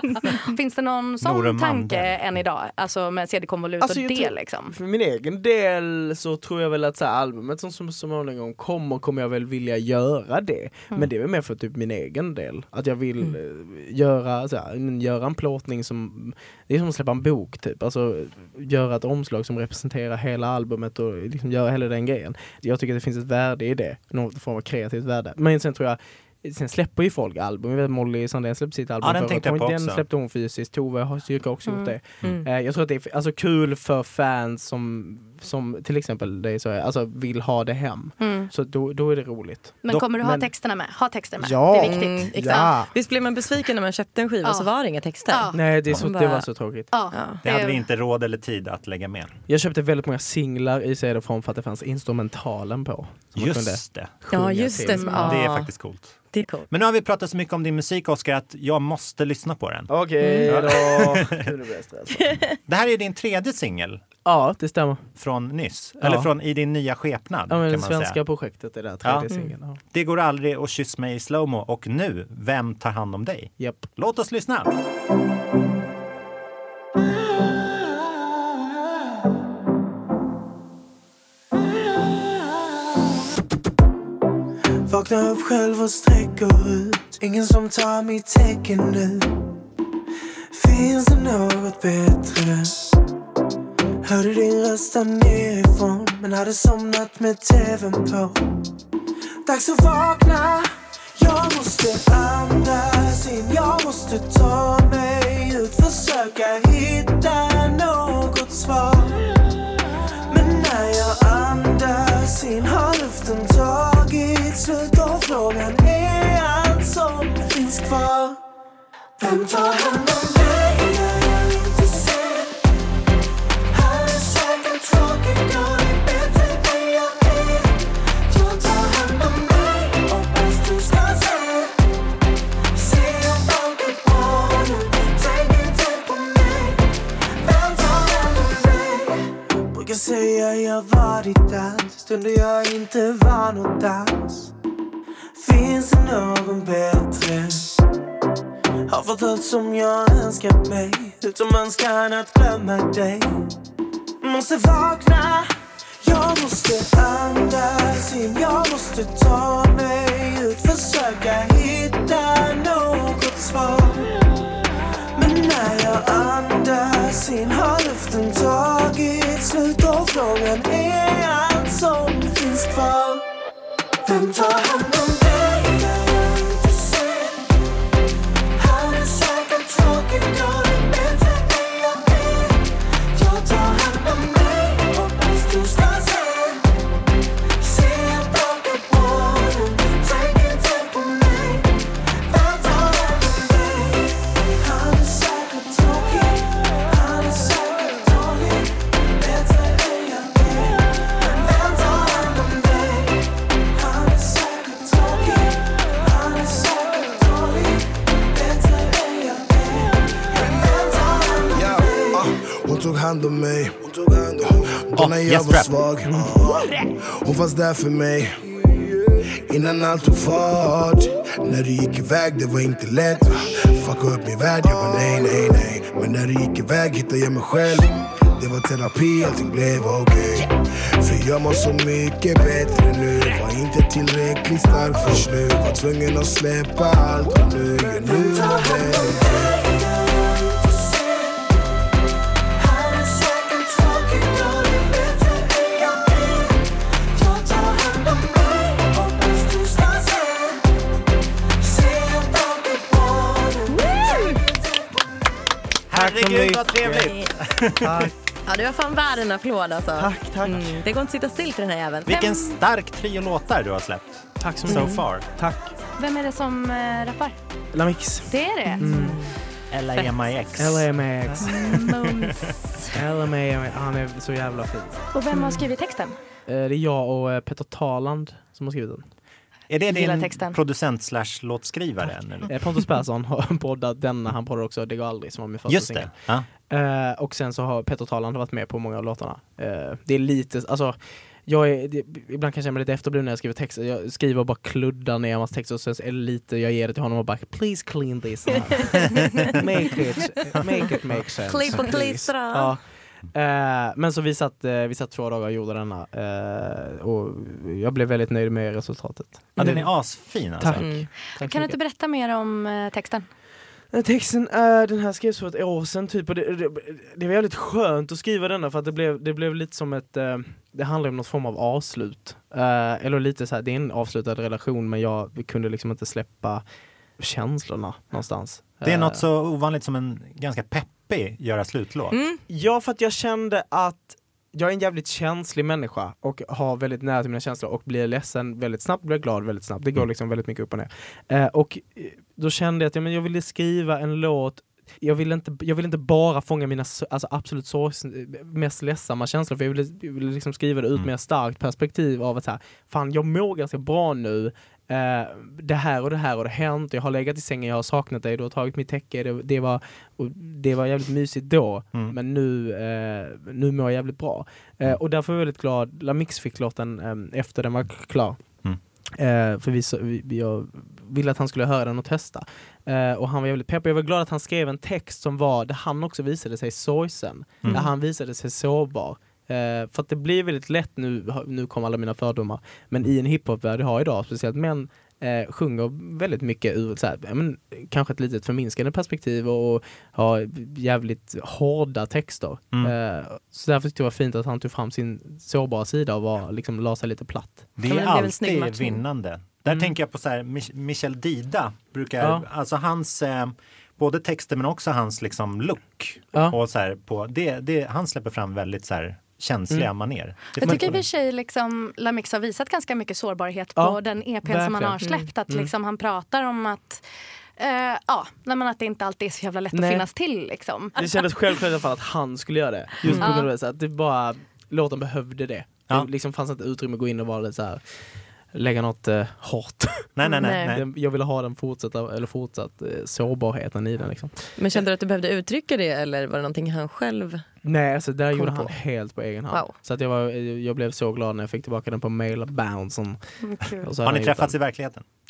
Finns det någon sån Norum tanke Mandel. än idag? Alltså med CD-konvolut Alltså, och jag det tror- liksom. För min egen del så tror jag väl att så här, albumet som som småningom kommer, kommer jag väl vilja göra det. Men det är väl mer för typ min egen del. Att jag vill eh, göra, så här, en- göra en plåtning som, det är som att släppa en bok typ. Alltså göra ett omslag som representerar hela albumet och liksom göra hela den grejen. Jag tycker att det finns ett värde i det, någon form av kreativt värde. Men sen tror jag Sen släpper ju folk album. Jag vet Molly Sandén släppte sitt album Ja, den förra tänkte jag året. på Den också. släppte hon fysiskt. Tove har ju också gjort det. Eh, Jag tror att det är alltså, kul för fans som, som till exempel dig så alltså, vill ha det hem. Så då, då är det roligt. Men Dock- kommer du ha men- texterna med? Ha texterna med. Ja. Det är viktigt. Mm, exakt. Ja. Visst blev man besviken när man köpte en skiva Ja. så var det inga texter? Ja. Nej, det, är så, Man det bara- var så tråkigt. Ja, Eh, Det hade vi inte råd eller tid att lägga med. Jag köpte väldigt många singlar i CD-form för att det fanns instrumentalen på. Som man kunde Just det. Ja, sjunga just det. till. Ja. Mm, Det är faktiskt coolt. Det är coolt. Men nu har vi pratat så mycket om din musik, Oscar, att jag måste lyssna på den. Okej Mm. då. Kul att bli stressad. Det här är ju din tredje singel Ja, det stämmer. från nyss, Ja. eller från i din nya skepnad. Ja, men det kan man svenska säga. projektet är där, Ja. Mm. tredje singeln. Ja. Det går aldrig att kyss mig i slowmo och nu, Vem tar hand om dig? Japp. Låt oss lyssna. Vaknar upp själv och sträcker ut Ingen som tar mitt tecken nu Finns det något bättre? Hörde din röst där nerifrån Men hade somnat med tvn på Dags att vakna Jag måste andas in Jag måste ta mig ut Försöka hitta något svar men när jag andas in har luften tagit slut och frågan är allt som finns kvar. Vem tar hand om dig när jag inte ser? Han är säkert tråkig och det är bättre än jag är. Jag tar hand om dig, hoppas du ska se. Se jag tänker på honom, tänk inte på mig. Vem tar hand om dig? Brukar säga jag varit dans Stunder jag inte var nåt dans Finns det någon bättre? Har fått allt som jag önskat mig Utom önskan att glömma dig Måste vakna Jag måste andas in Jag måste ta mig ut Försöka hitta något svar men när jag andas in har luften tagit slut och frågan är allt som finns kvar. Vem tar hand om dig när jag inte ser? Han är säkert tråkig och det är bättre än jag är. Jag tar hand om dig, hoppas du ska se. Se jag tänker på honom, tänk inte på mig. Vem tar hand om dig? Han är säkert tråkig, han är säkert dålig Bättre än jag är, men vem tar hand om dig? Han är säkert tråkig, han är säkert dålig Bättre än jag är, men vem tar hand om dig? Ja, ah, hon tog hand om mig. Hon tog hand om Då när jag Jesper. var svag. ah, Hon fanns där för mig. Innan allt tog fart. När du gick iväg, det var inte lätt. Fucka upp min värld, jag bara nej, nej, nej. Men när du gick iväg hittade jag mig själv. Det var terapi, allting blev okej. För jag mår så mycket bättre nu. Var inte tillräckligt stark först nu. Var tvungen att släppa allt och nu är nu det. Herregud vad trevligt! Ja, du var fan värd en applåd alltså. Tack, tack. Mm, det går inte att sitta still till den här jäveln. Vilken stark trio låtar du har släppt Tack så so mycket. far. Tack. Vem är det som äh, eh, rappar? Lamix. Det är det? Eller MIX. LMAX. Mums. LMAX. Han är så jävla fin. Och vem har skrivit texten? Eh, Det är jag och eh, Petter Taland som har skrivit den. Är det Gillar din texten. producent slash låtskrivare? Eller? Eh, Pontus Persson har poddat denna, han poddar också Det går aldrig som var min första Just singel. det. Ja. Eh, och sen så har Petter Taland varit med på många av låtarna. Eh, det är lite, alltså jag är, det, ibland kan jag känna mig lite efterbliven när jag skriver texter. Jag skriver och bara kluddar ner hans texter och sen så är det lite, jag ger det till honom och bara “Please clean this up. make it, make it make sense”. Klipp och please." klistra. Ja. Eh, men så vi satt, eh, vi satt två dagar och gjorde denna eh, och jag blev väldigt nöjd med resultatet. ja, den är asfin alltså. Mm. Tack. Mm. Tack Kan du mycket. inte berätta mer om eh, texten? Den texten, äh, den här skrevs för ett år sedan typ och det, det, det var jävligt skönt att skriva denna för att det blev, det blev lite som ett, eh, det handlar om någon form av avslut. Eh, eller lite så här, det är en avslutad relation men jag kunde liksom inte släppa känslorna någonstans. Det är Eh, något så ovanligt som en ganska peppig göra slutlåt. Ja, för att jag kände att jag är en jävligt känslig människa och har väldigt nära till mina känslor och blir ledsen väldigt snabbt, blir glad väldigt snabbt. Det går liksom väldigt mycket upp och ner. Eh, och eh, då kände jag att ja, men jag ville skriva en låt jag ville, inte, jag ville inte bara fånga mina so- alltså absolut sorgs, mest ledsamma känslor för jag ville, jag ville liksom skriva det ut med ett starkt perspektiv av att så här, fan jag mår ganska bra nu, eh, det här och det här har det hänt, jag har legat i sängen, jag har saknat dig, du har tagit mitt täcke, det, det, var, och det var jävligt mysigt då men nu, eh, nu mår jag jävligt bra. Eh, och därför är jag väldigt glad, Lamix fick låten eh, efter den var k- klar. Mm. Eh, för vi, så- vi, vi- jag ville att han skulle höra den och testa. Eh, och han var jävligt pepp. Jag var glad att han skrev en text som var, där han också visade sig sorgsen. Där han visade sig sårbar. Eh, för att det blir väldigt lätt nu, ha- nu kommer alla mina fördomar, men i en hiphopvärld jag har idag, speciellt män eh, sjunger väldigt mycket ur så här, ja, men, kanske ett litet förminskande perspektiv och, och har jävligt hårda texter. Eh, så därför tyckte jag det var fint att han tog fram sin sårbara sida och var, liksom, la sig lite platt. Det men är det blev en snygg alltid matchning. vinnande. Där tänker jag på så här, Mich- Michel Dida brukar, Ja. alltså hans, eh, både texter men också hans liksom look. Ja. Och så här på, det, det, han släpper fram väldigt så här känsliga maner. Det Jag får tycker i och man- för sig liksom Lamix har visat ganska mycket sårbarhet på Ja, den EP som han verkligen. Mm, har släppt. Att liksom han pratar om att, eh, ja, nej, men att det inte alltid är så jävla lätt Nej. att finnas till. Liksom. Det kändes självklart i alla fall att han skulle göra det. Just på Mm. grund av det, så att det bara, låten behövde det. Ja. Det liksom fanns inte utrymme att gå in och vara lite så här, lägga något eh, hårt. Nej, nej, nej. nej. Den- Jag ville ha den fortsatta, eller fortsatt eh, sårbarheten i den liksom. Men kände du att du behövde uttrycka det eller var det någonting han själv... Nej, alltså där gjorde han på. helt på egen hand. Wow. Så att jag, var, eh, jag blev så glad när jag fick tillbaka den på mail och bouncen. Mm. Och så Har ni hade han gjort träffats i den. verkligen?